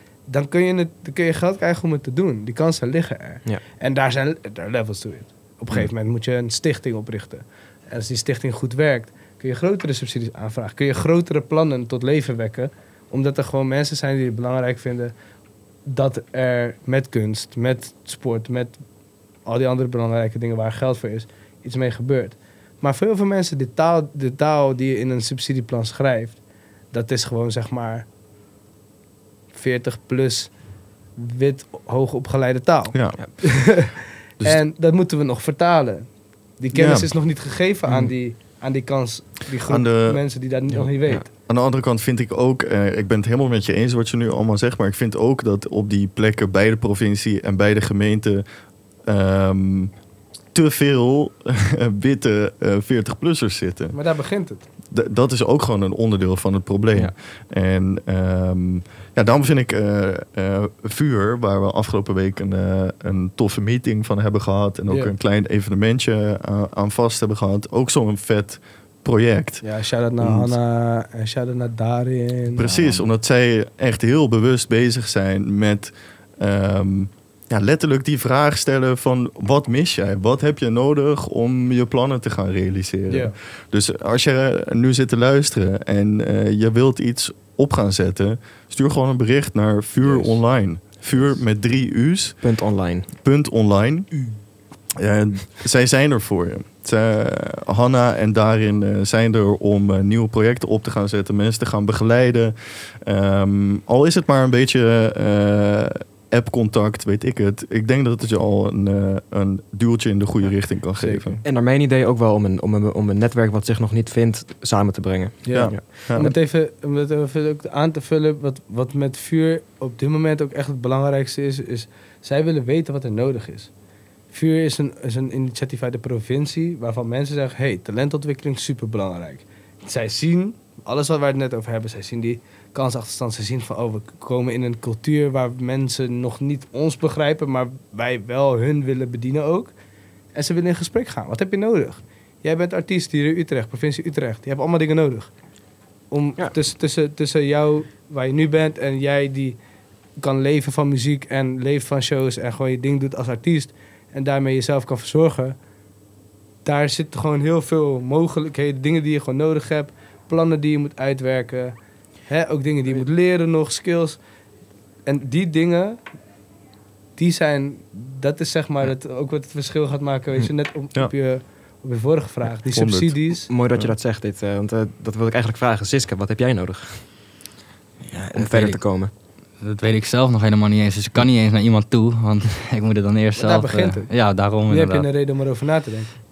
dan kun je, het, dan kun je geld krijgen om het te doen. Die kansen liggen er. Ja. En daar zijn daar levels to it. Op een gegeven moment moet je een stichting oprichten. En als die stichting goed werkt, kun je grotere subsidies aanvragen. Kun je grotere plannen tot leven wekken. Omdat er gewoon mensen zijn die het belangrijk vinden dat er met kunst, met sport, met al die andere belangrijke dingen waar geld voor is, iets mee gebeurt. Maar voor heel veel mensen, de taal, de taal die je in een subsidieplan schrijft, dat is gewoon zeg maar 40 plus wit hoogopgeleide taal. Ja. Dus- en dat moeten we nog vertalen. Die kennis Ja. is nog niet gegeven aan Mm. die, aan die kans, die groep Aan de- mensen die dat Ja. nog niet weet. Ja. Aan de andere kant vind ik ook, eh, ik ben het helemaal met je eens wat je nu allemaal zegt, maar ik vind ook dat op die plekken bij de provincie en bij de gemeente ehm, te veel witte 40-plussers zitten. Maar daar begint het. D- dat is ook gewoon een onderdeel van het probleem. Ja. En ehm, ja, daarom vind ik eh, eh, Vuur, waar we afgelopen week een, eh, een toffe meeting van hebben gehad en ook een klein evenementje aan, vast hebben gehad, ook zo'n vet project. Ja, shout-out naar Want- Hanna en shout-out naar Darin. Precies, omdat zij echt heel bewust bezig zijn met ehm, ja, letterlijk die vraag stellen van wat mis jij? Wat heb je nodig om je plannen te gaan realiseren? Dus als je nu zit te luisteren en eh, je wilt iets op gaan zetten, stuur gewoon een bericht naar Vuur Yes. Online. Vuur met drie U's, Punt online. punt online. Eh, zij zijn er voor je. Zij, Hanna en daarin eh, zijn er om eh, nieuwe projecten op te gaan zetten, mensen te gaan begeleiden. Ehm, al is het maar een beetje eh app-contact, weet ik het. Ik denk dat het je al een, eh, een duwtje in de goede richting kan Zeker. geven. En naar mijn idee ook wel om een, om, een, om een netwerk wat zich nog niet vindt samen te brengen. Ja. Ja. Ja. Om het even, om het even ook aan te vullen, wat, wat met vuur op dit moment ook echt het belangrijkste is, is zij willen weten wat er nodig is. Vuur is een, is een initiatief uit de provincie waarvan mensen zeggen, hey, talentontwikkeling is superbelangrijk. Zij zien, alles wat wij het net over hebben, zij zien die kansachterstand. Ze zien van, oh, we komen in een cultuur waar mensen nog niet ons begrijpen, maar wij wel hun willen bedienen ook. En ze willen in gesprek gaan. Wat heb je nodig? Jij bent artiest hier in Utrecht, provincie Utrecht. Je hebt allemaal dingen nodig. Om Ja. tussen, tussen, tussen jou, waar je nu bent, en jij die kan leven van muziek en leeft van shows en gewoon je ding doet als artiest en daarmee jezelf kan verzorgen. Daar zitten gewoon heel veel mogelijkheden, dingen die je gewoon nodig hebt, plannen die je moet uitwerken, hè, ook dingen die je moet leren nog, skills. En die dingen, die zijn, dat is zeg maar het, ook wat het verschil gaat maken, weet je, net op, Ja. op, je, op je vorige vraag. Die 100. subsidies. Mooi dat je dat zegt, dit, eh, want eh, dat wil ik eigenlijk vragen. Siska, wat heb jij nodig Ja, om verder te ik- komen? Dat weet ik zelf nog helemaal niet eens. Dus ik kan niet eens naar iemand toe, want ik moet er dan eerst Maar zelf... daar begint eh, het. ja, daarom Nu heb je een reden om erover na te denken.